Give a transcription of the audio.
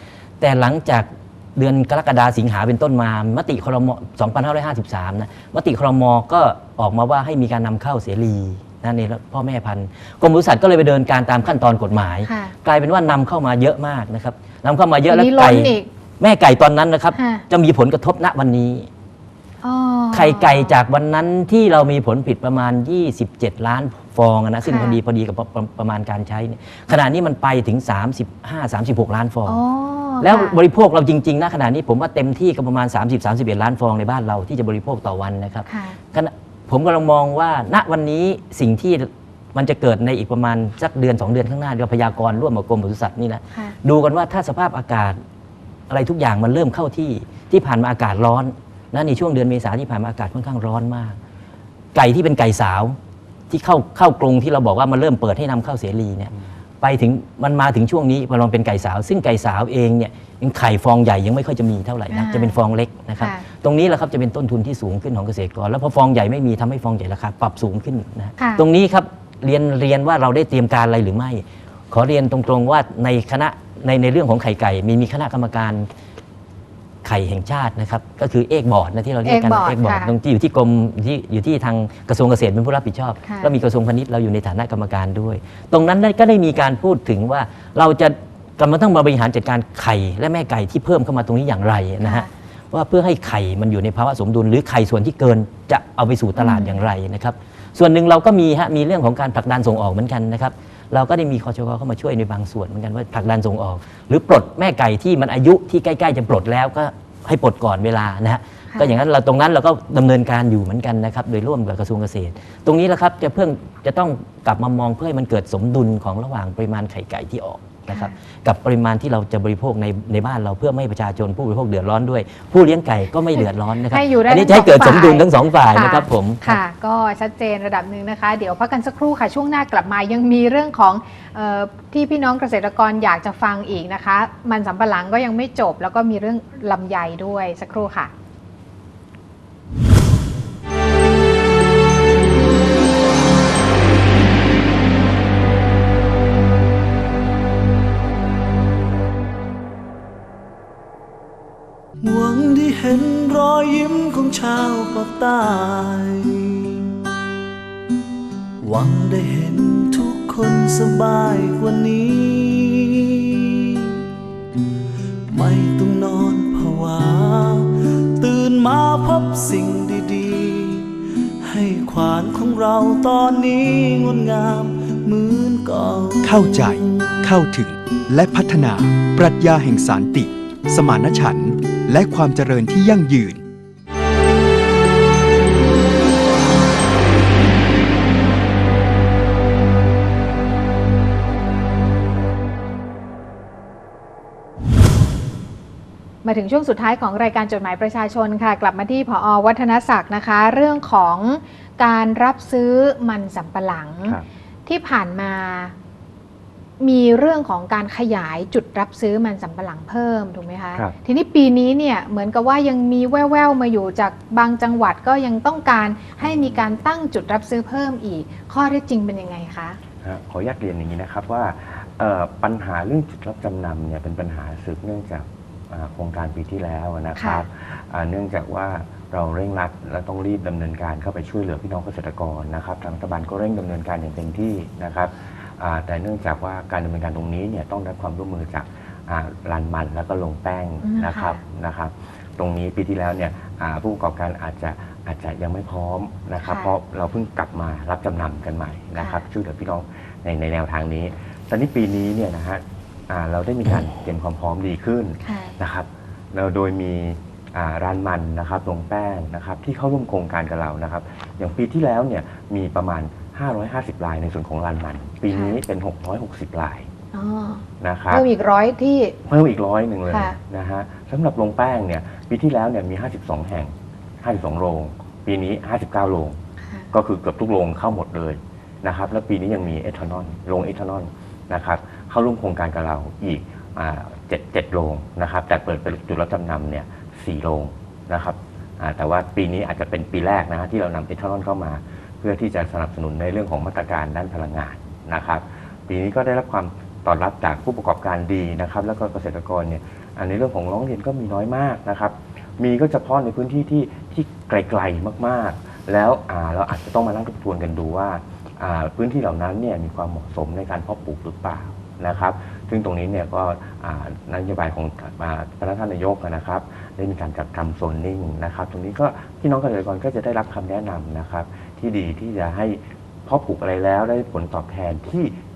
แต่หลังจากเดือนกรกฎาสิงหาเป็นต้นมา มติครม 2553 นะ มติครมก็ออกมาว่าให้มีการนำเข้าเสรี นะในพ่อแม่พันธุ์กรมปศุสัตว์ก็เลยไปเดินการตามขั้นตอนกฎหมาย ค่ะ กลายเป็นว่านำเข้ามาเยอะมากนะครับนำเข้ามาเยอะทีแล้วนี้ล้ไก่นอีก แม่ไก่ตอนนั้นนะครับ ค่ะ จะมีผลกระทบณวันนี้ อ๋อ ไข่ไก่จากวันนั้นที่เรามีผลผลิตประมาณ 27 ล้านฟองอะนะซึ่งค่ะ พอดีพอดีกับประประประมาณการใช้เนี่ยขณะนี้มันไปถึง 35-36 ล้านฟอง อ๋อแล้วค่ะบริโภคเราจริง ๆ นะขณะนี้ผมว่าเต็มที่ก็ประมาณ 30-31 ล้านฟองในบ้านเราที่จะบริโภคต่อวันนะครับค่ะ ขณะ ผมกำลังมองว่า ณวันนี้สิ่งที่มันจะเกิดในอีกประมาณสักเดือน 2 เดือนข้างหน้าเราพยากรณ์ร่วมกับกรมปศุสัตว์นี่นะค่ะ ดูกันว่าถ้าสภาพอากาศอะไรทุกอย่างมันเริ่มเข้าที่ที่ผ่านมาอากาศร้อนนะในช่วงเดือนเมษาที่ผ่านมาอากาศค่อนข้างร้อนมาก ไก่ที่เป็นไก่สาวที่เข้าเข้ากรงที่เราบอกว่ามันเริ่มเปิดให้นำเข้าเสรีเนี่ย ไปถึงมันมาถึงช่วงนี้พอลองเป็นไก่สาว ซึ่งไก่สาวเองเนี่ยยังไข่ฟองใหญ่ยังไม่ค่อยจะมีเท่าไหร่นะอ่าจะเป็นฟองเล็กนะครับค่ะ ตรงนี้แหละครับจะเป็นต้นทุนที่สูงขึ้นของเกษตรกร แล้วพอฟองใหญ่ไม่มีทำให้ฟองใหญ่ราคาปรับสูงขึ้นนะ ค่ะ ตรงนี้ครับเรียนเรียนว่าเราได้เตรียมการอะไรหรือไม่ ขอเรียนตรงๆว่าในคณะในในเรื่องของไข่ไก่ มีมีคณะกรรมการ ไข่แห่งชาตินะครับก็คือเอกบอร์ดนะที่เราเรียกกันเอกบอร์ดเอกบอร์ดค่ะตรงที่อยู่ที่กรมที่อยู่ที่ทางกระทรวงเกษตรเป็นผู้รับผิดชอบค่ะแล้วมีกระทรวงพาณิชย์เราอยู่ในฐานะกรรมการด้วย ตรงนั้นได้ก็ได้มีการพูดถึงว่าเราจะกำลังต้องมาบริหารจัดการไข่และแม่ไก่ที่เพิ่มเข้ามาตรงนี้อย่างไรนะฮะว่าเพื่อให้ไข่มันอยู่ในภาวะสมดุล หรือไข่ส่วนที่เกินจะเอาไปสู่ตลาดอืมอย่างไรนะครับส่วนหนึ่งเราก็มีฮะมีเรื่องของการผลักดันส่งออกเหมือนกันนะครับ เราก็ได้มีคอชกเข้ามาช่วยในบางส่วนเหมือนกันว่าผลักดันส่งออก หรือปลดแม่ไก่ที่มันอายุที่ใกล้ๆจะปลดแล้วก็ให้ปลดก่อนเวลานะฮะค่ะก็อย่างนั้นเราตรงนั้นเราก็ดำเนินการอยู่เหมือนกันนะครับโดยร่วมกับกระทรวงเกษตร ตรงนี้แหละครับจะเพิ่งจะต้องกลับมามองเพื่อให้มันเกิดสมดุลของระหว่างปริมาณไข่ไก่ที่ออก นะครับกับปริมาณที่เราจะบริโภคในในบ้านเราเพื่อไม่ให้ประชาชนผู้บริโภคเดือดร้อนด้วย ผู้เลี้ยงไก่ก็ไม่เดือดร้อนนะครับให้อยู่ได้อันนี้ทั้งจะให้เกิดสสองมดุลฝ่ายทั้งสองฝ่ายค่ะนะครับผมค่ะ ก็ชัดเจนระดับหนึ่งนะคะ เดี๋ยวพักกันสักครู่ค่ะช่วงหน้ากลับมายังมีเรื่องของเออที่พี่น้องเกษตรกรอยากจะฟังอีกนะคะ มันสำปะหลังก็ยังไม่จบ แล้วก็มีเรื่องลำไยด้วยสักครู่ค่ะ ชาวปากใต้หวังได้เห็นทุกคนสบายกว่านี้ ไม่ต้องนอนผวา ตื่นมาพบสิ่งดีๆ ให้ขวานของเราตอนนี้งดงามเหมือนก่อนเข้าใจ เข้าถึง และพัฒนาปรัชญาแห่งสารติ สมานฉันท์และความเจริญที่ยั่งยืน มาถึงช่วงสุดท้ายของรายการจดหมายประชาชนค่ะ กลับมาที่ผอวัฒนศักดิ์นะคะ เรื่องของการรับซื้อมันสำปะหลังครับที่ผ่านมามีเรื่องของการขยายจุดรับซื้อมันสำปะหลังเพิ่มถูกไหมคะครับทีนี้ปีนี้เนี่ยเหมือนกับว่ายังมีแว่วๆมาอยู่จากบางจังหวัดก็ยังต้องการให้มีการตั้งจุดรับซื้อเพิ่มอีก ข้อเท็จจริงเป็นยังไงคะฮะขออนุญาตเรียนอย่างนี้นะครับว่าเอ่อปัญหาเรื่องจุดรับจำนำเนี่ยเป็นปัญหาสืบเนื่องจาก อ่าโครงการปีที่แล้วนะครับอ่าเนื่องจากว่าเราเร่งรัดและต้องรีบดำเนินการเข้าไปช่วยเหลือพี่น้องเกษตรกรนะครับ ทางรัฐบาลก็เร่งดำเนินการอย่างเต็มที่นะครับอ่าแต่เนื่องจากว่าการดำเนินการตรงนี้เนี่ยต้องได้ความร่วมมือจากอ่าลานมันแล้วก็ลงแป้งอืมนะครับนะครับ ตรงนี้ปีที่แล้วเนี่ยอ่าผู้ประกอบการอาจจะอาจจะยังไม่พร้อมนะครับ ค่ะเพราะเราเพิ่งกลับมารับจำนำกันใหม่นะครับช่วยเหลือพี่น้องในในแนวทางนี้ ตอนนี้ปีนี้เนี่ยนะฮะ อ่าเราได้มีการเตรียมความพร้อมดีขึ้นค่ะ นะครับเราโดยมีอ่าร้านมันนะครับลงแป้งนะครับที่เข้าร่วมโครงการกับเรานะครับ อย่างปีที่แล้วเนี่ยมีประมาณ 550รายในส่วนของร้านมัน ปีนี้เป็น 660รายอ๋อนะครับ เพิ่มอีกร้อยที่ เพิ่มอีกร้อยหนึ่งเลยค่ะ นะฮะสำหรับโรงแป้งเนี่ยปีที่แล้วเนี่ยมี 52 แห่ง 52 โรง ปีนี้ 59 โรง ค่ะ ก็คือเกือบทุกโรงเข้าหมดเลยนะครับ แล้วปีนี้ยังมีเอทานอลโรงเอทานอลนะครับ เข้าร่วมโครงการกับเราอีกเจ็ดเจ็ดโรงนะครับแต่เปิดเป็นจุดรับจำนำเนี่ยสี่โรงนะครับแต่ว่าปีนี้อาจจะเป็นปีแรกนะที่เรานำเอทานอลเข้ามา เพื่อที่จะสนับสนุนในเรื่องของมาตรการด้านพลังงานนะครับ ปีนี้ก็ได้รับความตอบรับจากผู้ประกอบการดีนะครับ แล้วก็เกษตรกรเนี่ยอันในเรื่องของร้องเรียนก็มีน้อยมากนะครับ มีก็เฉพาะในพื้นที่ที่ที่ไกลๆมากๆ แล้วเราอาจจะต้องมานั่งทบทวนกันดูว่าพื้นที่เหล่านั้นเนี่ยมีความเหมาะสมในการเพาะปลูกหรือเปล่า นะครับ ซึ่งตรงนี้เนี่ยก็อ่านโยบายของอ่าพระท่านนายกนะครับ ได้มีการจัดทำโซนนิ่งนะครับ ตรงนี้ก็พี่น้องเกษตรกรก็จะได้รับคำแนะนำนะครับ ที่ดีที่จะให้เพาะปลูกอะไรแล้วได้ผลตอบแทนที่